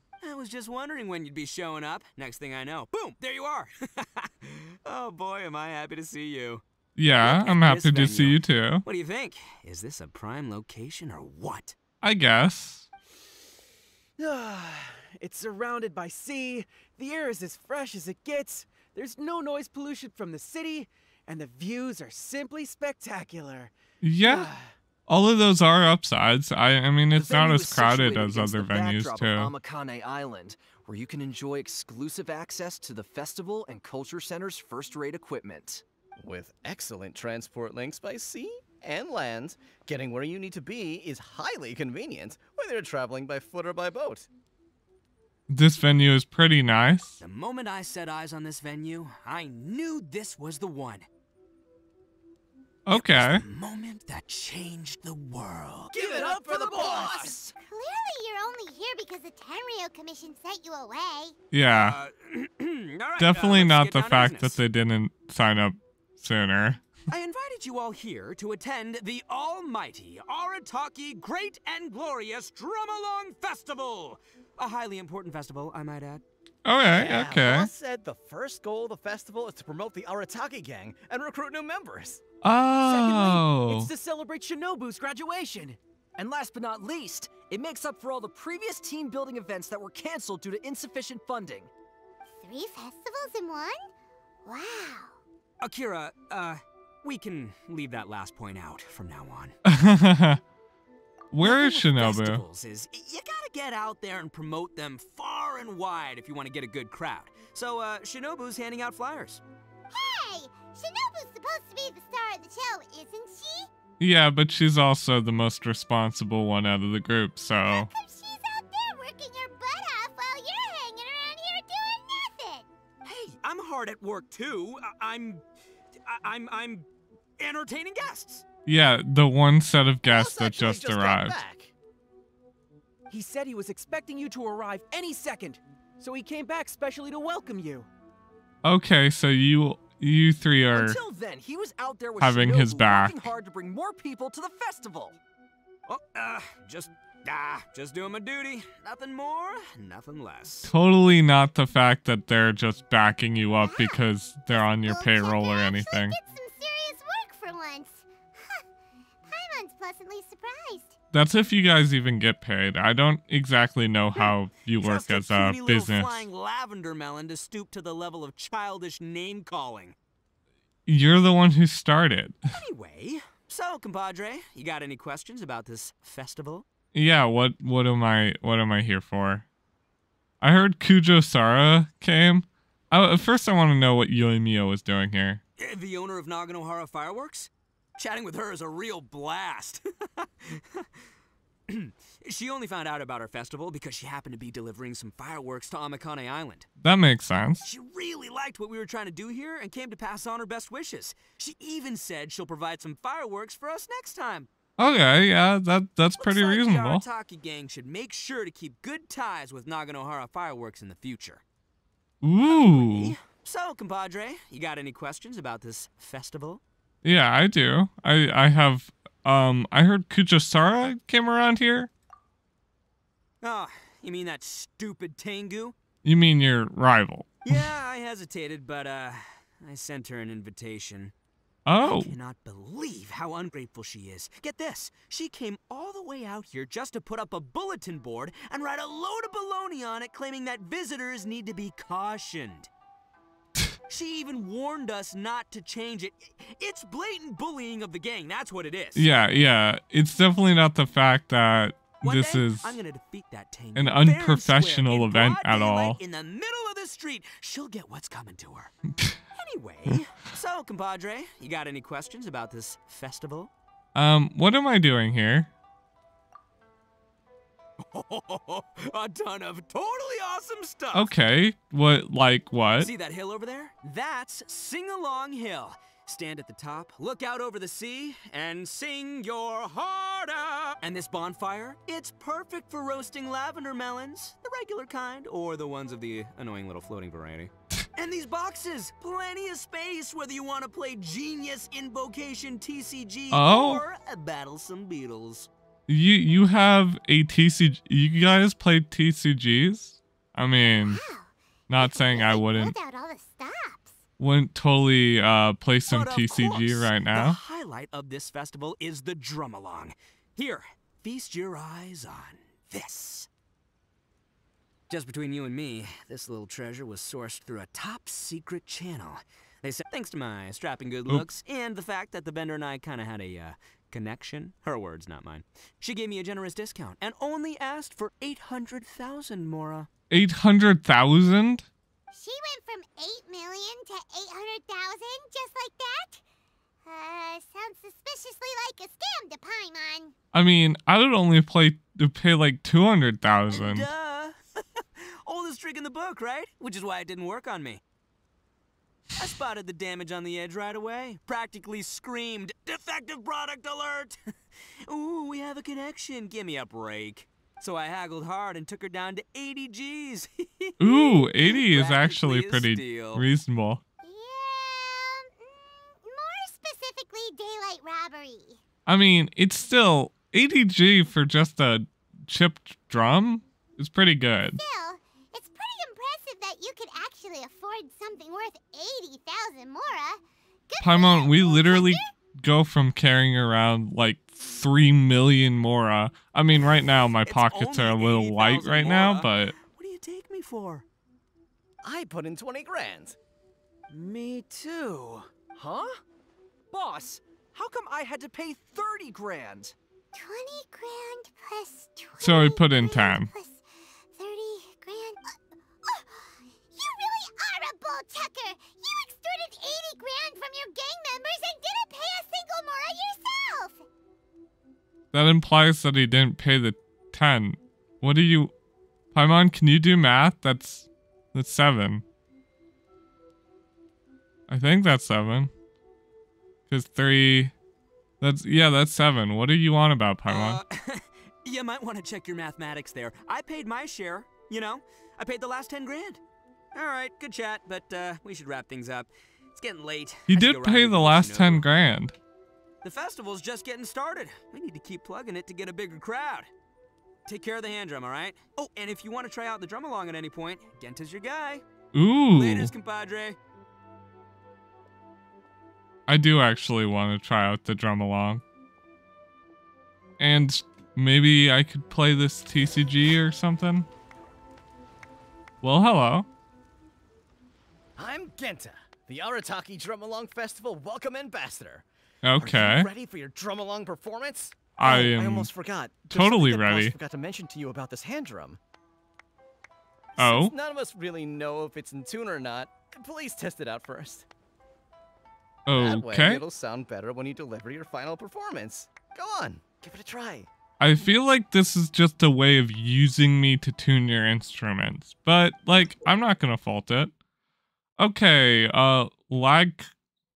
I was just wondering when you'd be showing up. Next thing I know, boom, there you are. oh boy, am I happy to see you. Yeah, I'm happy to see you too. What do you think? Is this a prime location or what? I guess. it's surrounded by sea. The air is as fresh as it gets. There's no noise pollution from the city, and the views are simply spectacular. Yeah. Ah. All of those are upsides. I I mean it's not as crowded as other the venues too. Of Amakane Island, where you can enjoy exclusive access to the festival and culture center's first-rate equipment. With excellent transport links by sea and land, getting where you need to be is highly convenient, whether you're traveling by foot or by boat. This venue is pretty nice. The moment I set eyes on this venue, I knew this was the one. Okay. The moment that changed the world. Give it up for the boss! Clearly, you're only here because the Tenryo Commission sent you away. Yeah. Uh, all right, Definitely uh, not the down to fact that they didn't sign up sooner. I invited you all here to attend the almighty Arataki Great and Glorious Drum Along Festival. A highly important festival, I might add. Okay, Yeah, okay. Boss said the first goal of the festival is to promote the Arataki gang and recruit new members. Oh. Secondly, It's oh. to celebrate Shinobu's graduation. And last but not least, it makes up for all the previous team building events that were canceled due to insufficient funding. Three festivals in one? Wow. Akira, uh, we can leave that last point out from now on. Where is The thing with Shinobu? Festivals is you gotta get out there and promote them far and wide if you want to get a good crowd. So, uh, Shinobu's handing out flyers. Hey, Shinobu's supposed to be the star of the show, isn't she? Yeah, but she's also the most responsible one out of the group, so. Hard at work too. I- I'm, I- I'm, I'm entertaining guests. Yeah, the one set of guests that actually just, arrived. back. He said he was expecting you to arrive any second, so he came back specially to welcome you. Okay, so you you three are Until then, he was out there with having his Shinobu back. working hard to bring more people to the festival. Well, uh, just Ah, just doing my duty. Nothing more, nothing less. Totally not the fact that they're just backing you up because they're on your Well, payroll or anything. Did some serious work for once. Paimon's pleasantly surprised. That's if you guys even get paid. I don't exactly know how you work Just as a puny little business. flying lavender melon to stoop to the level of childish name calling. You're the one who started. Anyway, so compadre, you got any questions about this festival? Yeah, what what am I what am I here for? I heard Kujo Sara came. I, at first, I want to know what Yui Yoimiya was doing here. The owner of Naganohara Fireworks? Chatting with her is a real blast. she only found out about our festival because she happened to be delivering some fireworks to Amakane Island. That makes sense. She really liked what we were trying to do here and came to pass on her best wishes. She even said she'll provide some fireworks for us next time. Okay, yeah, that that's Looks pretty like reasonable. The Arataki gang should make sure to keep good ties with Naganohara Fireworks in the future. Ooh, So, compadre, you got any questions about this festival? yeah, I do. I I have. Um, I heard Kujo Sara came around here. Oh, you mean that stupid Tengu? You mean your rival? Yeah, I hesitated, but uh, I sent her an invitation. Oh, I cannot believe how ungrateful she is. Get this, she came all the way out here just to put up a bulletin board and write a load of baloney on it claiming that visitors need to be cautioned. she even warned us not to change it. It's blatant bullying of the gang, that's what it is. yeah, yeah. It's definitely not the fact that One this day, is. I'm gonna defeat that Tengu an unprofessional event at all. In the middle of the street, she'll get what's coming to her. anyway, so compadre, you got any questions about this festival? Um, what am I doing here? a ton of totally awesome stuff. Okay, what like what? See that hill over there? That's Sing Along Hill. Stand at the top, look out over the sea, and sing your heart out. And this bonfire, it's perfect for roasting lavender melons, the regular kind, or the ones of the annoying little floating variety. And these boxes, plenty of space whether you want to play Genius Invocation TCG Oh. or battle some Beetles. You you have a TCG. You guys play TCGs? I mean, Wow. not saying I wouldn't out all the stops. wouldn't totally uh play some But TCG course, right now. The highlight of this festival is the drum along. Here, feast your eyes on this. Just between you and me, this little treasure was sourced through a top secret channel. They said, thanks to my strapping good Oop. looks and the fact that the vendor and I kind of had a uh, connection. Her words, not mine. She gave me a generous discount and only asked for 800,000 Mora. Eight hundred thousand? She went from 8 million to 800,000 just like that? Uh, sounds suspiciously like a scam to Paimon. I mean, I would only play to pay like two hundred thousand. Duh. Oldest trick in the book, right? Which is why it didn't work on me. I spotted the damage on the edge right away. Practically screamed, defective product alert! Ooh, we have a connection. Give me a break. So I haggled hard and took her down to 80 G's. Ooh, eighty is actually pretty steal. reasonable. Yeah, mm, more specifically, daylight robbery. I mean, it's still eighty G for just a chipped drum is pretty good. Still, it's pretty impressive that you could actually afford something worth 80,000 Mora. Uh. Good Paimon, we literally go from carrying around like three million mora. Uh. I mean, right now my It's pockets are a only little light 80,000 right now, uh. but what do you take me for? I put in 20 grand. Me too. Huh? Boss, how come I had to pay 30 grand? 20 grand plus 20 So we put in grand 10. Plus 30 grand. Uh, you really are a bull chucker. You extorted 80 grand from your gang members and didn't pay a single mora yourself. that implies that he didn't pay the ten. What do you, Paimon? Can you do math? That's that's seven. I think that's seven. Cause three, that's yeah, that's seven. What do you want about Paimon? Uh, you might want to check your mathematics there. I paid my share, you know? I paid the last 10 grand. All right, good chat, but uh, we should wrap things up. It's getting late. You did pay the last Shinobu. ten grand. The festival's just getting started. We need to keep plugging it to get a bigger crowd. take care of the hand drum, all right? Oh, and if you want to try out the drum along at any point, Genta's your guy. Ooh. Laters, compadre. I do actually want to try out the drum along. And maybe I could play this TCG or something. Well, hello. I'm Genta, the Arataki Drum Along Festival Welcome Ambassador. Okay. Are you ready for your drum along performance? I Oh, am I almost forgot. There's totally something that Boss ready. forgot to mention to you about this hand drum. Oh? Since none of us really know if it's in tune or not, please test it out first. Okay. That way, it'll sound better when you deliver your final performance. Go on, give it a try. I feel like this is just a way of using me to tune your instruments, but like I'm not gonna fault it. Okay, uh, lag,